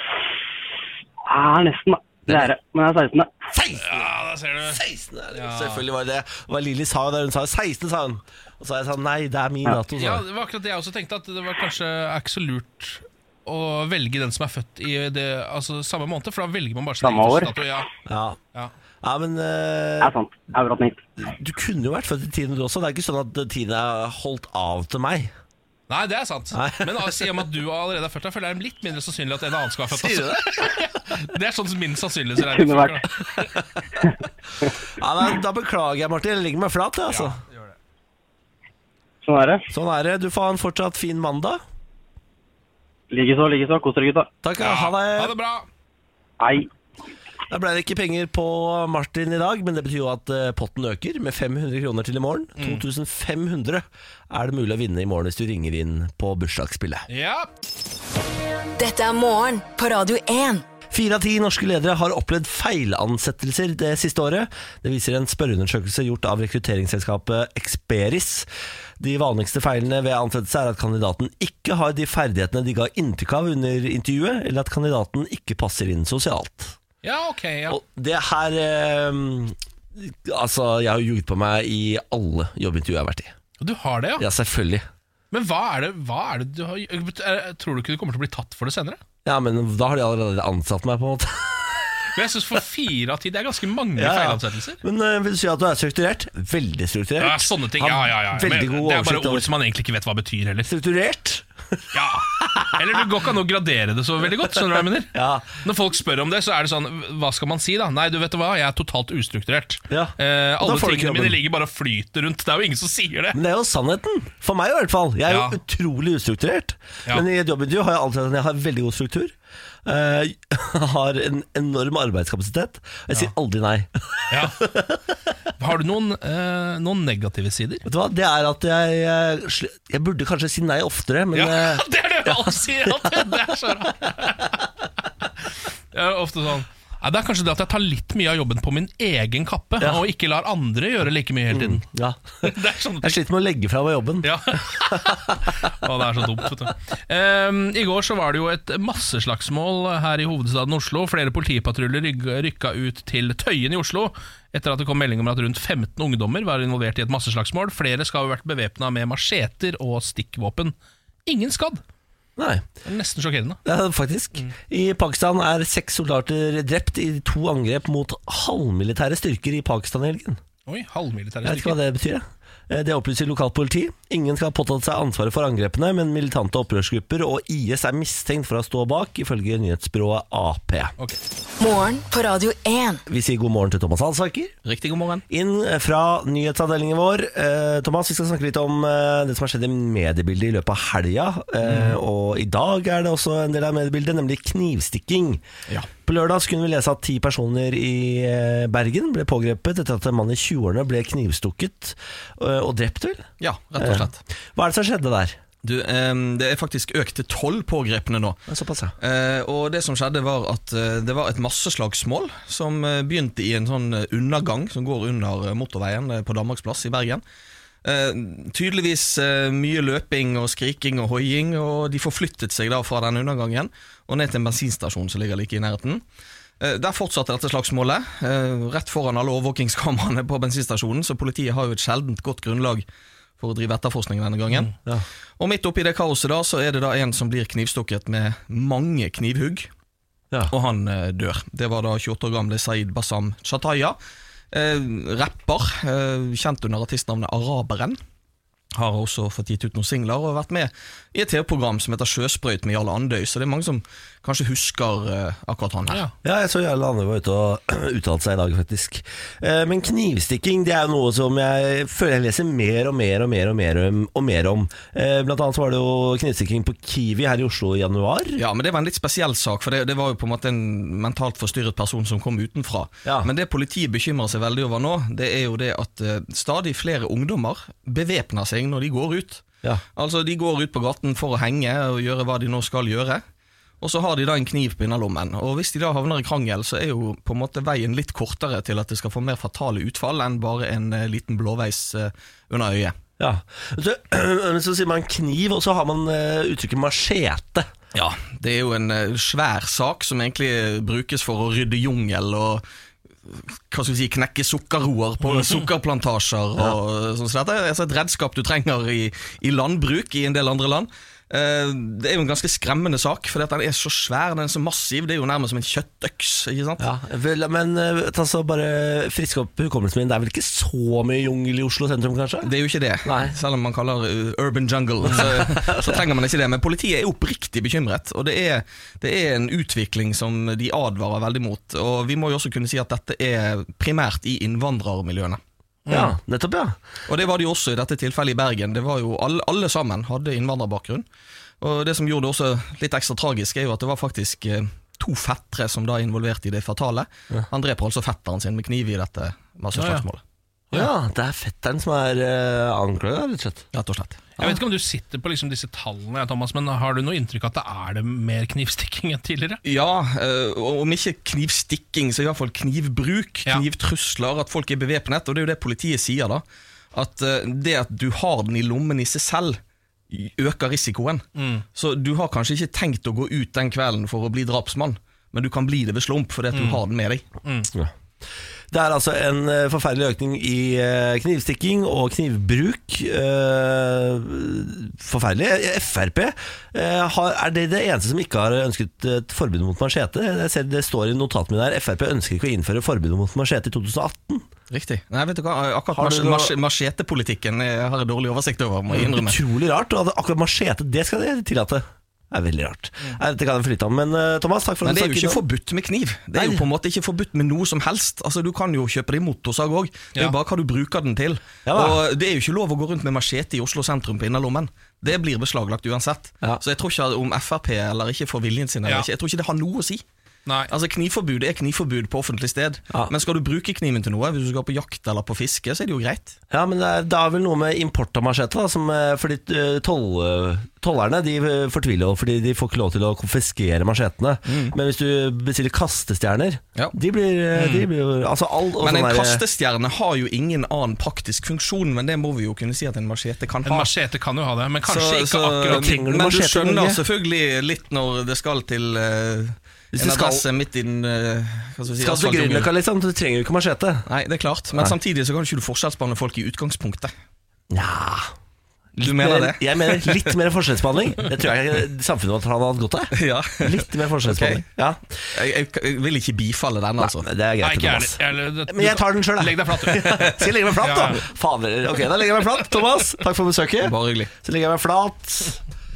Jeg er nesten, da. Det er det. Men jeg er 16. da. 16! Ja, da ser du. 16 er det. Selvfølgelig var det det. Hva Lilly sa der hun sa 16, sa hun. Og så sa jeg sånn Nei, det er min dato. sa Ja, jeg. det var akkurat det jeg også tenkte, at det var kanskje er ikke så lurt å velge den som er født i det, altså, samme måned, for da velger man bare sin Samme egen år. fødselsdato. Ja, Ja. ja. ja, men Det eh, er sant. Jeg har dratt den hit. du kunne jo vært født i 10. du også. Det er ikke sånn at 10. er holdt av til meg. Nei, det er sant. Nei. Men altså, i og med at du allerede er født, jeg føler jeg det er litt mindre sannsynlig at en annen skal være født. Sier du det? Altså. Det er sånn som min Det kunne sannsynlighetsregning. vært. Ja, nei, da beklager jeg, Martin. Jeg legger meg flat. jeg, Altså. Sånn er det. Sånn er det. Du får ha en fortsatt fin mandag. Likeså, likeså. Kos dere, gutta. Takk. Ja. Ha Ha det. det bra. Hei. Da ble det ikke penger på Martin i dag, men det betyr jo at eh, potten øker med 500 kroner til i morgen. Mm. 2500 er det mulig å vinne i morgen hvis du ringer inn på bursdagsspillet. Ja. Dette er morgen på Radio 1. Fire av ti norske ledere har opplevd feilansettelser det siste året. Det viser en spørreundersøkelse gjort av rekrutteringsselskapet Experis. De vanligste feilene ved ansettelse er at kandidaten ikke har de ferdighetene de ga inntrykk av under intervjuet, eller at kandidaten ikke passer inn sosialt. ja, ok. Ja. Og det her eh, Altså, jeg har ljuget på meg i alle jobbintervjuer jeg har vært i. Du har det, ja. Ja, selvfølgelig. Men hva er det, hva er det du har er- Tror du ikke du kommer til å bli tatt for det senere? Ja, men da har de allerede ansatt meg, på en måte. Men jeg syns for fire av ti det er ganske mange Ja, ja. feilansettelser. Men eh, vil du si at du er strukturert? Veldig strukturert. Ja, sånne ting, Har ja, ja, ja. Men Veldig god det er bare oversikt over ord som man egentlig ikke vet hva betyr heller. Strukturert? Ja. Eller det går ikke an å gradere det så veldig godt. skjønner du hva jeg mener? Ja. Når folk spør om det, så er det sånn Hva skal man si, da? Nei, du vet du hva, jeg er totalt ustrukturert. Ja. Eh, Og da alle får du tingene ikke mine jobben. ligger bare og flyter rundt. Det er jo ingen som sier det. Men det er jo sannheten. For meg i hvert fall. Jeg er Ja. jo utrolig ustrukturert. Ja. Men i et jobbintervju har jeg alltid sagt at jeg har veldig god struktur. eh, har en enorm arbeidskapasitet. Jeg sier aldri nei. Ja. Har du noen, eh, noen negative sider? Vet du hva, det er at jeg eh, sl- Jeg burde kanskje si nei oftere, men Ja, eh, det er det vi alle sier! At det, det er så rart. Jeg er ofte sånn Nei, Det er kanskje det at jeg tar litt mye av jobben på min egen kappe, Ja. og ikke lar andre gjøre like mye hele tiden. ja. Det er sånn Jeg sliter med å legge fra meg jobben. Ja. Å, det er så dumt, vet du. Ehm, I går så var det jo et masseslagsmål her i hovedstaden Oslo. Flere politipatruljer ryg- rykka ut til Tøyen i Oslo etter at det kom melding om at rundt 15 ungdommer var involvert i et masseslagsmål. Flere skal ha vært bevæpna med macheter og stikkvåpen. Ingen skadd. Nei, Det er Nesten sjokkerende. ja, faktisk. I Pakistan er seks soldater drept i to angrep mot halvmilitære styrker i Pakistan i helgen. Oi, halvmilitære Jeg vet ikke hva stykker. det betyr. jeg. Eh, Det opplyser lokalt politi. Ingen skal ha påtatt seg ansvaret for angrepene, men militante opprørsgrupper og IS er mistenkt for å stå bak, ifølge nyhetsbyrået AP. Ok. Morgen på Radio 1. Vi sier god morgen til Thomas Halsaker. Riktig god morgen. Inn eh, fra nyhetsavdelingen vår. Eh, Thomas, vi skal snakke litt om eh, det som har skjedd i mediebildet i løpet av helga. Mm. Eh, Og i dag er det også en del av mediebildet, nemlig knivstikking. Ja. På lørdag så kunne vi lese at ti personer i eh, Bergen ble pågrepet etter at en mann i 20-årene ble knivstukket eh, og drept, vel? Eh, Ja, rett og slett. Hva er det som skjedde der? Du, ehm, det er faktisk økt til tolv pågrepne nå. Såpass, ja. Eh, og det som skjedde var at eh, det var et masseslagsmål som eh, begynte i en sånn eh, undergang som går under eh, motorveien eh, på Danmarksplass i Bergen. Eh, tydeligvis eh, mye løping og skriking og hoiing, og de forflyttet seg da fra den undergangen og ned til en bensinstasjon som ligger like i nærheten. Eh, Der fortsatte dette slagsmålet, eh, rett foran alle overvåkingskameraene på bensinstasjonen, så politiet har jo et sjeldent godt grunnlag for å drive etterforskning denne gangen. Og midt oppi det kaoset da, så er det da en som blir knivstukket med mange knivhugg, Ja. og han eh, dør. Det var da 28 år gamle Saeed Bassam Shataya, eh, rapper, eh, kjent under artistnavnet Araberen. Har også fått gitt ut noen singler og vært med i et TV-program som heter Sjøsprøyt med Jarle Andøy, så det er mange som kanskje husker eh, akkurat han her. Ja. Ja, jeg så Jarle Andøy var ute og uttalte seg i dag, faktisk. Eh, Men knivstikking det er jo noe som jeg føler jeg leser mer og mer og mer og mer om. Og mer om. Eh, Blant annet så var det jo knivstikking på Kiwi her i Oslo i januar. Ja, men det var en litt spesiell sak, for det, det var jo på en måte en mentalt forstyrret person som kom utenfra. Ja. Men det politiet bekymrer seg veldig over nå, det er jo det at eh, stadig flere ungdommer bevæpner seg når de går ut. Ja. Altså, de går ut på gaten for å henge og gjøre hva de nå skal gjøre. Og så har de da en kniv på innerlommen, og hvis de da havner i krangel, så er jo på en måte veien litt kortere til at det skal få mer fatale utfall enn bare en eh, liten blåveis eh, under øyet. Ja. Så, så sier man kniv, og så har man eh, uttrykket machete. Ja, det er jo en eh, svær sak som egentlig eh, brukes for å rydde jungel og hva skal vi si, knekke sukkerroer på sukkerplantasjer. Og, sånn, så dette er altså et redskap du trenger i, i landbruk i en del andre land. Eh, det er jo en ganske skremmende sak, for den er så svær, den er så massiv. Det er jo nærmest som en kjøttøks. ikke sant? Ja, vel, men eh, ta så bare frisk opp hukommelsen min. Det er vel ikke så mye jungel i Oslo sentrum, kanskje? Det er jo ikke det, Nei. selv om man kaller det urban jungle. Så, så trenger man ikke det. Men politiet er oppriktig bekymret, og det er, det er en utvikling som de advarer veldig mot. Og vi må jo også kunne si at dette er primært i innvandrermiljøene. Ja, nettopp, ja. Og det var det jo også i dette tilfellet i Bergen. Det var jo alle, alle sammen hadde innvandrerbakgrunn. Og det som gjorde det også litt ekstra tragisk, er jo at det var faktisk eh, to fettere som da er involvert i det fatale. Han dreper altså fetteren sin med kniv i dette masseslagsmålet. Ja, det er fetteren som er uh, anklaga, rett og slett. Rett og slett. Jeg vet ikke om du sitter på liksom disse tallene, ja, Thomas, men har du noe inntrykk av at det er det mer knivstikking enn tidligere? Ja, eh, og om ikke knivstikking, så i hvert fall knivbruk, Ja. knivtrusler, at folk er bevæpnet. Og det er jo det politiet sier, da. At eh, det at du har den i lommen i seg selv, i- øker risikoen. Mm. Så du har kanskje ikke tenkt å gå Mm. ut den kvelden for å bli drapsmann, men du kan bli det ved slump fordi at du har den med deg. Ja. Det er altså en eh, forferdelig økning i eh, knivstikking og knivbruk. Eh, Forferdelig. Frp, eh, har- er det det eneste som ikke har ønsket et forbud mot machete? Jeg ser Det står i notatene mine her. Frp ønsker ikke å innføre forbud mot machete i 2018. Riktig. Nei, vet du hva? Eh, Har Akkurat du mas- noe- mas- machetepolitikken eh, har jeg dårlig oversikt over, må jeg innrømme. Utrolig rart. Og at akkurat machete, det skal de tillate. Det er veldig rart. Nei, Dette kan jeg flytte om. Men eh, Thomas, takk for Mm. Men at det du er snakket jo ikke innom. forbudt med kniv. Det er jo på en måte ikke forbudt med noe som helst. Altså, Du kan jo kjøpe deg motorsag òg, det er Ja. jo bare hva du bruker den til. Ja da. og det er jo ikke lov å gå rundt med machete i Oslo sentrum på innerlommen. Det blir beslaglagt uansett. Ja. Så jeg tror ikke at om Frp eller ikke får viljen sin eller Ja. ikke, jeg tror ikke det har noe å si. Nei. Altså Knivforbud er knivforbud på offentlig sted, Ja. men skal du bruke kniven til noe, hvis du skal på jakt eller på fiske, så er det jo greit. Ja, men det er, det er vel noe med import av machete, da, som, eh, fordi eh, toll, eh, tollerne de eh, fortviler jo, fordi de får ikke lov til å konfiskere machetene. Men hvis du bestiller kastestjerner, Ja. de blir, eh, de blir jo Altså all og Men en sånn der- kastestjerne har jo ingen annen praktisk funksjon, men det må vi jo kunne si at en machete kan En ha. machete kan jo ha det, men kanskje Så- ikke så- akkurat trenger du Men du machete i skjønner Norge? selvfølgelig litt når det skal til eh, Hvis en det skal- adresse midt i den eh, hva skal vi si, Skal til asfaltjungelen. Grünerløkka, liksom, du trenger jo ikke machete. Nei, det er klart, men samtidig så kan ikke du forskjellsbehandle folk i utgangspunktet. Nja Du mener det? Jeg mener litt mer forskjellsbehandling. Det tror jeg eh, samfunnet vårt hadde hatt godt av. Ja. Litt mer forskjellsbehandling. Ja. Jeg, jeg, jeg vil ikke bifalle den, altså. Det er Nei, greit, ikke jeg Thomas. heller. Jeg- det- Men jeg tar den sjøl, jeg. Legg deg flat, du. Skal jeg legge meg flat, da? Ja. Fader. Ok, da legger jeg meg flat. Thomas, takk for besøket. Bare hyggelig. Så legger jeg meg flat.